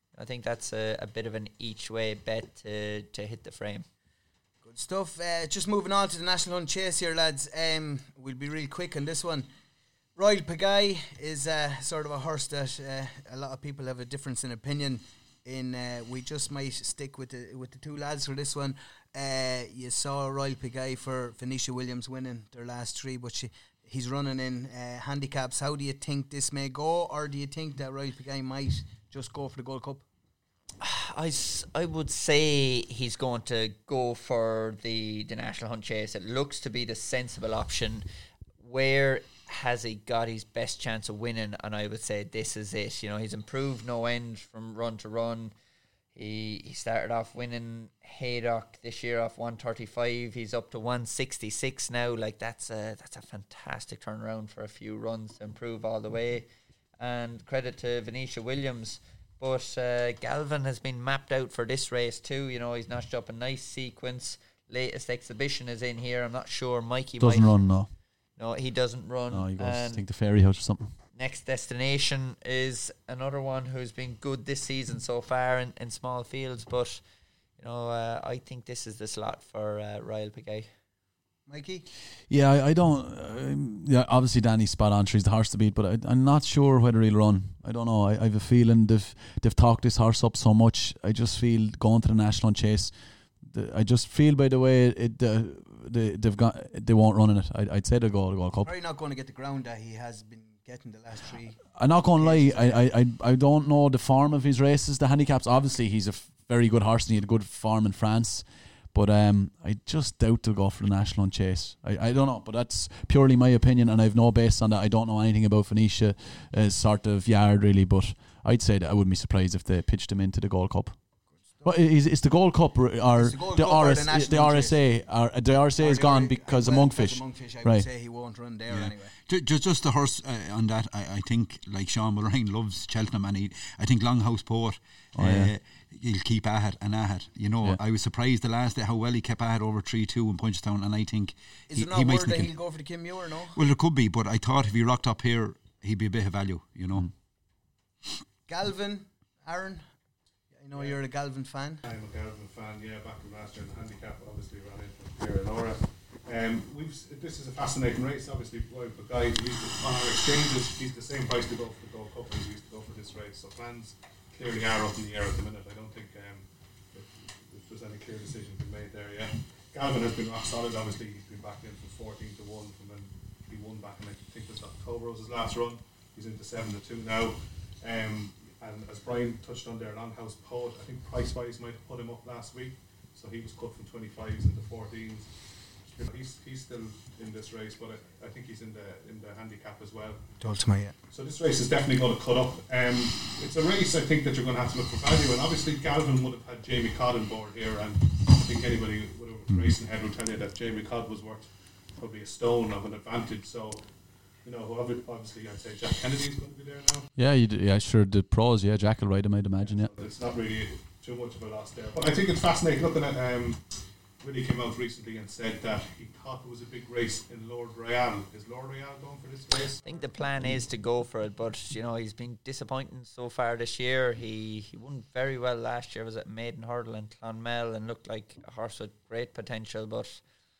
I think that's a, a bit of an each way bet to, to hit the frame. Good stuff. Uh, just moving on to the National Hunt Chase here, lads. Um, we'll be real quick on this one. Royal Pagaille is uh, sort of a horse that uh, a lot of people have a difference in opinion. In uh, we just might stick with the with the two lads for this one. Uh, you saw Royal Pagaille for Venetia Williams winning their last three, but she, he's running in uh, handicaps. How do you think this may go, or do you think that Royal Pagaille might just go for the Gold Cup? I, I would say he's going to go for the, the National Hunt Chase. It looks to be the sensible option. Where has he got his best chance of winning? And I would say this is it. You know, he's improved no end from run to run. He he started off winning Haydock this year off 135. He's up to 166 now. Like that's a that's a fantastic turnaround for a few runs to improve all the way. And credit to Venetia Williams. But uh, Galvin has been mapped out for this race too. You know, he's notched up a nice sequence. Latest exhibition is in here. I'm not sure. Mikey Doesn't might, run, no. No, he doesn't run. No, he goes And to take the Fairyhouse or something. next destination is another one who's been good this season so far in, in small fields. But you know, uh, I think this is the slot for uh, Royal Pagaille. Mikey, Yeah, I, I don't. Um, yeah, obviously Danny's spot on. She's the horse to beat, but I, I'm not sure whether he'll run. I don't know. I, I have a feeling they've they've talked this horse up so much. I just feel going to the national chase. The, I just feel by the way it uh, they, they've got they won't run in it. I, I'd say they'll go to Gold Cup. probably not going to get the ground that he has been getting the last three. I'm not going to lie. I, I, I, don't know the form of his races, the handicaps. Obviously, he's a f- very good horse and he had a good form in France. But um, I just doubt to go for the national and chase. I, I don't know, but that's purely my opinion, and I have no base on that. I don't know anything about Venetia uh, sort of yard really, but I'd say that I wouldn't be surprised if they pitched him into the Gold Cup. But is it's the Gold Cup or, or the Gold the, Cup or RS, the the, RSA? Or, uh, the RSA is gone because of monkfish. Monkfish, I would Right. say he won't run there Yeah. anyway. Just, just the horse uh, on that, I, I think like Sean Mullerine loves Cheltenham, and he, I think Longhouse Poet, Oh, yeah. He'll keep at it and at it. You know, Yeah. I was surprised the last day how well he kept at it over three two in Punchestown, and I think Is he, it not he might word that he'll go for the Kim Muir, no? Well, there could be, but I thought if he rocked up here, he'd be a bit of value. You know, Mm. Galvin, Aaron, I know you're a Galvin fan. I'm a Galvin fan, yeah, back in last year in the handicap, obviously ran in here Pierre and Laura. Um, we've, this is a fascinating race, obviously, Royal Guy, we used to, on our exchanges, he's the same price to go for the Gold Cup as he used to go for this race, so plans clearly are up in the air at the minute. I don't think um, if, if there's any clear decision been made there yet. Galvin has been rock solid, obviously, he's been back in from 14 to 1 from when he won back in, I think it was October was his last run. He's into 7 to 2 now. Um, and as Brian touched on there, Longhouse Poet, I think price wise might have put him up last week. So he was cut from 25s into 14s. You know, he's, he's still in this race, but I, I think he's in the in the handicap as well. Ultimate, yeah. So this race is definitely going to cut up. Um, it's a race I think that you're going to have to look for value, and obviously Galvin would have had Jamie Codd on board here, and I think anybody with a racing head will tell you that Jamie Codd was worth probably a stone of an advantage. So, you know, obviously I'd say Jack Kennedy's going to be there now. Yeah, you d- yeah, sure. The pros, yeah, Jack will ride him, I'd imagine. Yeah. So it's not really too much of a loss there. But I think it's fascinating looking at. Um, Willie came out recently and said that he thought it was a big race in Lord Royale. Is Lord Royale going for this race? I think the plan is to go for it, but you know he's been disappointing so far this year. He he won very well last year. Was at Maiden Hurdle in Clonmel and looked like a horse with great potential, but